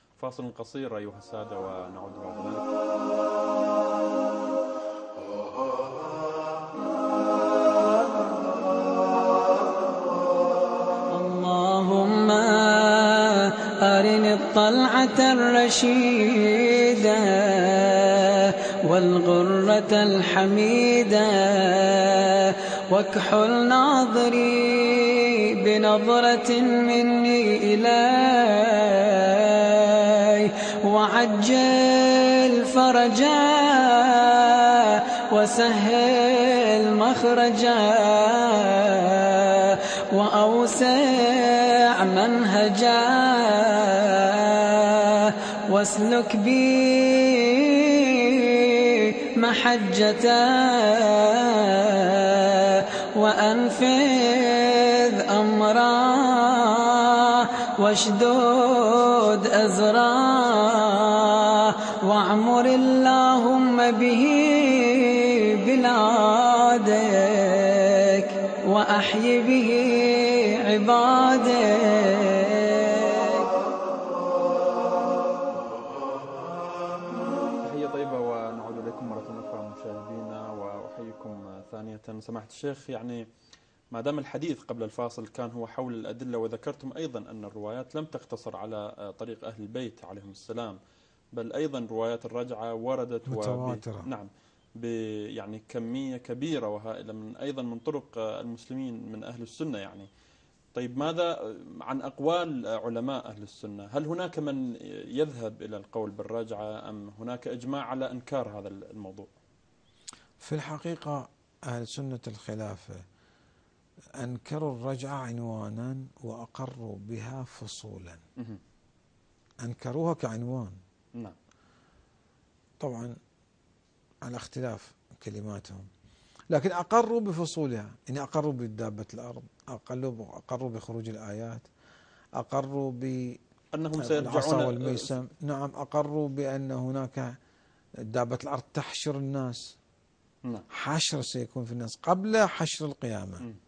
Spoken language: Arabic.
فاصل قصير أيها السادة ونعود بعد ذلك. اللهم أرني الطلعة الرشيدة والغرة الحميدة واكحل ناظري بنظرة مني إلي وعجل فرجا وسهل مخرجا وأوسع منهجا. واسلك بي محجة. وأنفذ أمرا واشدود أزرا واعمر اللهم به بلادك وأحي به عبادك. سماحة الشيخ يعني ما دام الحديث قبل الفاصل كان هو حول الأدلة وذكرتم أيضا أن الروايات لم تقتصر على طريق أهل البيت عليهم السلام بل أيضا روايات الرجعة وردت وب- متواترة. نعم ب يعني كمية كبيرة وهائلة من أيضا من طرق المسلمين من أهل السنة يعني. طيب ماذا عن أقوال علماء أهل السنة؟ هل هناك من يذهب إلى القول بالرجعة أم هناك إجماع على إنكار هذا الموضوع؟ في الحقيقة أهل سنة الخلافة. أنكروا الرجعة عنوانا وأقروا بها فصولا. أنكروها كعنوان. نعم. طبعا على اختلاف كلماتهم. لكن أقروا بفصولها. يعني أقروا بدابة الأرض أقروا أقروا بخروج الآيات أقروا أنهم بالعصا سيرجعون والميسم نعم أقروا بأن هناك دابة الأرض تحشر الناس. حشر سيكون في الناس قبل حشر القيامة.